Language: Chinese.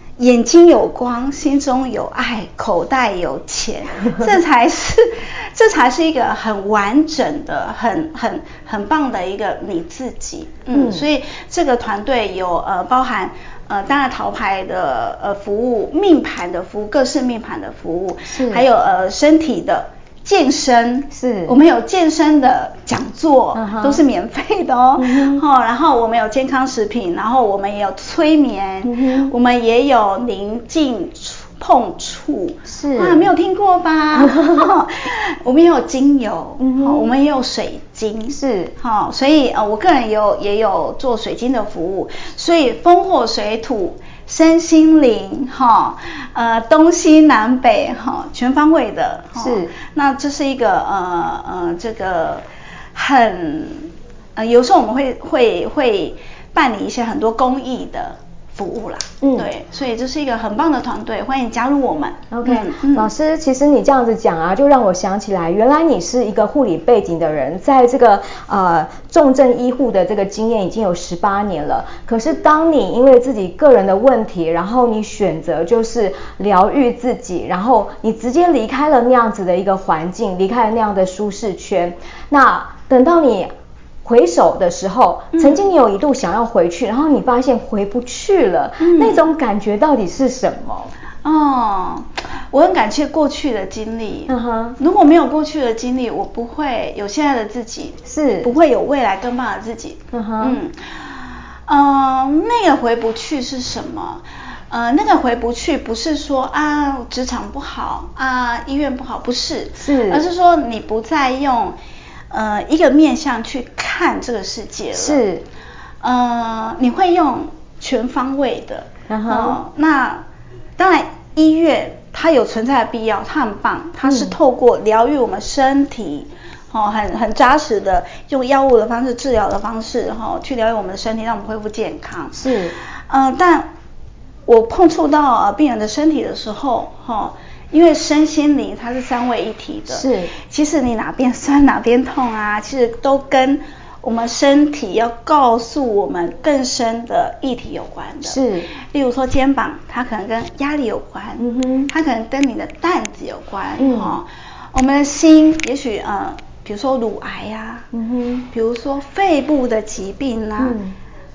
眼睛有光，心中有爱，口袋有 钱，这才是这才是一个很完整的、很很很棒的一个你自己。嗯，嗯所以这个团队有呃包含。呃，当然，桃牌的呃服务、命盘的服务、各式命盘的服务，是还有呃身体的健身，是我们有健身的讲座嗯哼都是免费的哦，嗯哼哦，然后我们有健康食品，然后我们也有催眠，嗯哼我们也有宁静触碰触，是啊，没有听 过吧？我们也有精油，嗯哼哦我们也有水晶，是好、所以呃，我个人有也有做水晶的服务，所以风火水土、身心灵，哈、呃，东西南北，哈、全方位的，哈是那这是一个呃呃，这个很呃，有时候我们会会会办理一些很多公益的服务啦，嗯对，所以这是一个很棒的团队，欢迎加入我们。 OK，、嗯嗯老师，其实你这样子讲啊，就让我想起来，原来你是一个护理背景的人，在这个呃重症医护的这个经验已经有十八年了。可是当你因为自己个人的问题，然后你选择就是疗愈自己，然后你直接离开了那样子的一个环境，离开了那样的舒适圈，那等到你。回首的时候，嗯曾经你有一度想要回去，然后你发现回不去了，嗯那种感觉到底是什么？哦，我很感谢过去的经历。嗯哼如果没有过去的经历，我不会有现在的自己，是不会有未来更棒的自己。嗯哼嗯，呃，那个回不去是什么？呃，那个回不去不是说啊职场不好啊医院不好，不是，是而是说你不再用呃一个面向去看这个世界了。是，呃，你会用全方位的，嗯哼哦那当然医院它有存在的必要，它很棒，它是嗯透过疗愈我们身体。哦，很很扎实的用药物的方式、治疗的方式，哦，去疗愈我们的身体，让我们恢复健康。是呃，但我碰触到呃病人的身体的时候，哈、因为身心灵它是三位一体的，是其实你哪边酸哪边痛啊，其实都跟我们身体要告诉我们更深的议题有关的。是例如说肩膀，它可能跟压力有关，嗯哼它可能跟你的担子有关，嗯哦，我们的心，也许呃，比如说乳癌呀、嗯哼比如说肺部的疾病啦、嗯